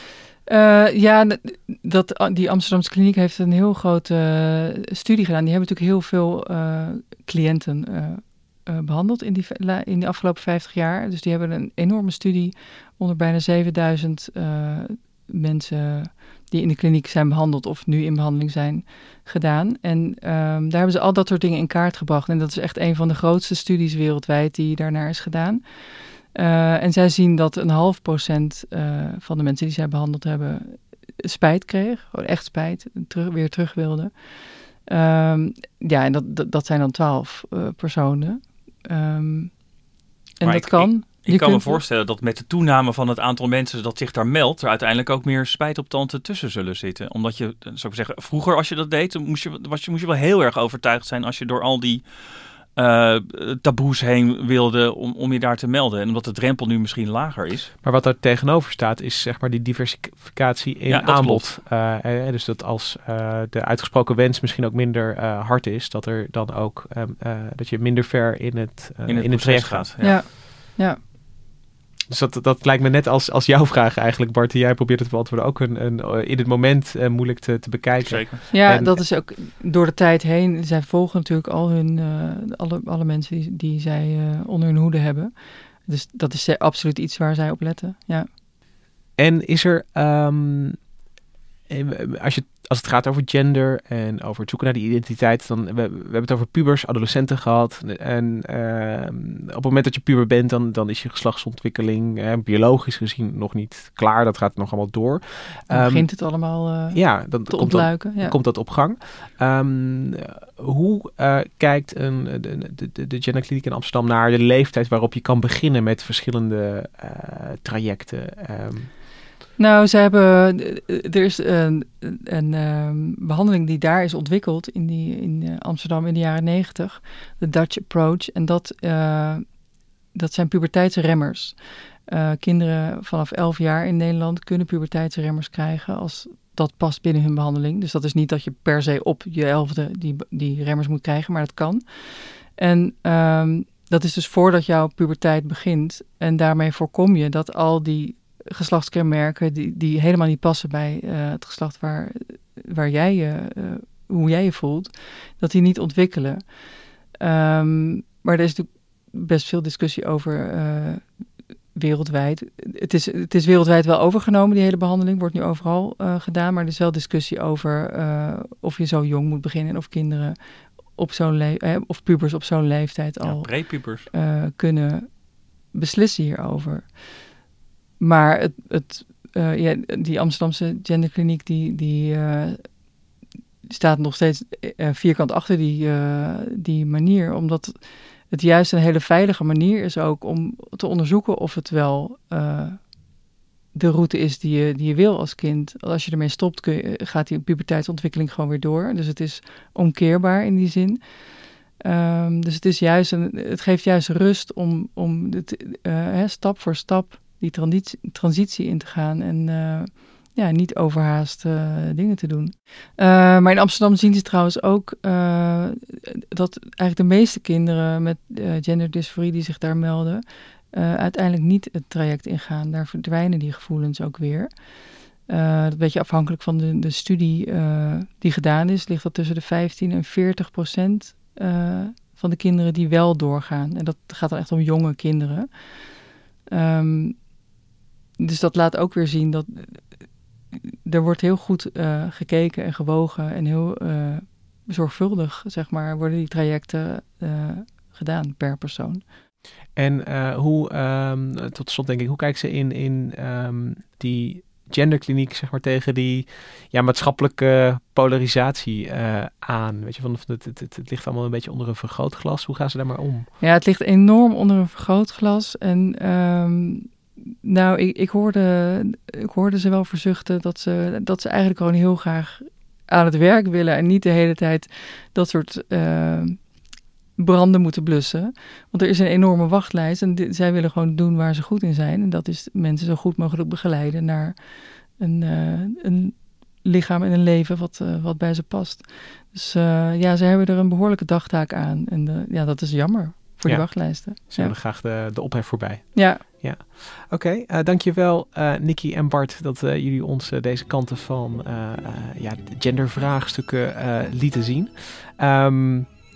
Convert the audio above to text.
ja, dat, die Amsterdamse kliniek heeft een heel grote studie gedaan. Die hebben natuurlijk heel veel cliënten uh, behandeld in, die, in de afgelopen 50 jaar. Dus die hebben een enorme studie onder bijna 7000 uh, mensen die in de kliniek zijn behandeld of nu in behandeling zijn gedaan. En um, daar hebben ze al dat soort dingen in kaart gebracht. En dat is echt een van de grootste studies wereldwijd die daarnaar is gedaan. Uh, en zij zien dat een half procent van de mensen die zij behandeld hebben spijt kreeg. Echt spijt, terug, weer terug wilde. Um, ja, en dat, dat, dat, zijn dan twaalf personen. Um, en maar dat ik, kan. Ik, ik kan me voorstellen dat met de toename van het aantal mensen dat zich daar meldt, er uiteindelijk ook meer spijt op tanden tussen zullen zitten. Omdat je, zou ik zeggen, vroeger als je dat deed, moest je, was je, moest je wel heel erg overtuigd zijn als je door al die uh, taboes heen wilde om, om je daar te melden. En omdat de drempel nu misschien lager is. Maar wat er tegenover staat is zeg maar die diversificatie in ja, aanbod. Uh, eh, dus dat als uh, de uitgesproken wens misschien ook minder hard is, dat er dan ook um, dat je minder ver in het, in het, in het traject gaat. Ja, ja. ja. Dus dat, dat lijkt me net als, als jouw vraag eigenlijk, Bart. Jij probeert het te beantwoorden ook een, een, in het moment uh, moeilijk te, te bekijken. Zeker. Ja, en, dat is ook door de tijd heen. Zij volgen natuurlijk al hun, uh, alle, alle mensen die, die zij uh, onder hun hoede hebben. Dus dat is absoluut iets waar zij op letten. Ja. En is er, um, als je als het gaat over gender en over het zoeken naar die identiteit, dan we, we hebben het over pubers, adolescenten gehad. En uh, op het moment dat je puber bent, dan, dan is je geslachtsontwikkeling uh, biologisch gezien nog niet klaar. Dat gaat nog allemaal door. Dan um, begint het allemaal uh, ja, dan te komt ontluiken. Dat, ja. komt dat op gang. Um, hoe eh, kijkt een, de, de, de, de genderkliniek in Amsterdam naar de leeftijd waarop je kan beginnen met verschillende eh, trajecten? Um, nou, ze hebben. Er is een, een, een, behandeling die daar is ontwikkeld in, die, in Amsterdam in de jaren negentig. De Dutch Approach. En dat, uh, dat zijn puberteitsremmers. Kinderen vanaf 11 jaar in Nederland kunnen puberteitsremmers krijgen als dat past binnen hun behandeling. Dus dat is niet dat je per se op je elfde die, die remmers moet krijgen, maar dat kan. En um, dat is dus voordat jouw puberteit begint. En daarmee voorkom je dat al die geslachtskenmerken die, die helemaal niet passen bij uh, het geslacht waar, waar jij je, uh, hoe jij je voelt, dat die niet ontwikkelen. Um, maar er is natuurlijk best veel discussie over uh, wereldwijd. Het is, het is wereldwijd wel overgenomen, die hele behandeling, wordt nu overal gedaan, maar er is wel discussie over of je zo jong moet beginnen en of kinderen op zo'n leeftijd, of pubers op zo'n leeftijd al ja, kunnen beslissen hierover. Maar het, het, uh, ja, die Amsterdamse genderkliniek die, die uh, staat nog steeds uh, vierkant achter die, die manier. Omdat het juist een hele veilige manier is ook om te onderzoeken of het wel de route is die je, die wil als kind. Als je ermee stopt, kun je, gaat die puberteitsontwikkeling gewoon weer door. Dus het is omkeerbaar in die zin. Um, dus het, is juist een, het geeft juist rust om, om hè, stap voor stap die transitie, transitie in te gaan en uh, ja, niet overhaast uh, dingen te doen. Uh, maar in Amsterdam zien ze trouwens ook dat eigenlijk de meeste kinderen met genderdysforie die zich daar melden, uiteindelijk niet het traject ingaan. Daar verdwijnen die gevoelens ook weer. Een beetje afhankelijk van de, de studie die gedaan is, ligt dat tussen de 15 en 40 procent van de kinderen die wel doorgaan. En dat gaat dan echt om jonge kinderen. Um, dus dat laat ook weer zien dat er wordt heel goed gekeken en gewogen en heel zorgvuldig, zeg maar, worden die trajecten gedaan per persoon. En hoe, um, tot slot denk ik, hoe kijken ze in, in um, die genderkliniek zeg maar, tegen die ja, maatschappelijke polarisatie aan? Weet je, van, het, het, het, het, ligt allemaal een beetje onder een vergrootglas. Hoe gaan ze daar maar om? Ja, het ligt enorm onder een vergrootglas. En um, nou, ik, ik, hoorde, ik hoorde ze wel verzuchten dat ze, dat ze eigenlijk gewoon heel graag aan het werk willen en niet de hele tijd dat soort uh, branden moeten blussen. Want er is een enorme wachtlijst en zij willen gewoon doen waar ze goed in zijn. En dat is mensen zo goed mogelijk begeleiden naar een, uh, een lichaam en een leven wat, uh, wat bij ze past. Dus ja, ze hebben er een behoorlijke dagtaak aan. En ja, dat is jammer voor ja. die wachtlijsten. Ze willen graag de, de ophef voorbij. Ja. Ja. Oké, okay, dankjewel Nikki en Bart dat jullie ons deze kanten van ja, gendervraagstukken lieten zien. Um,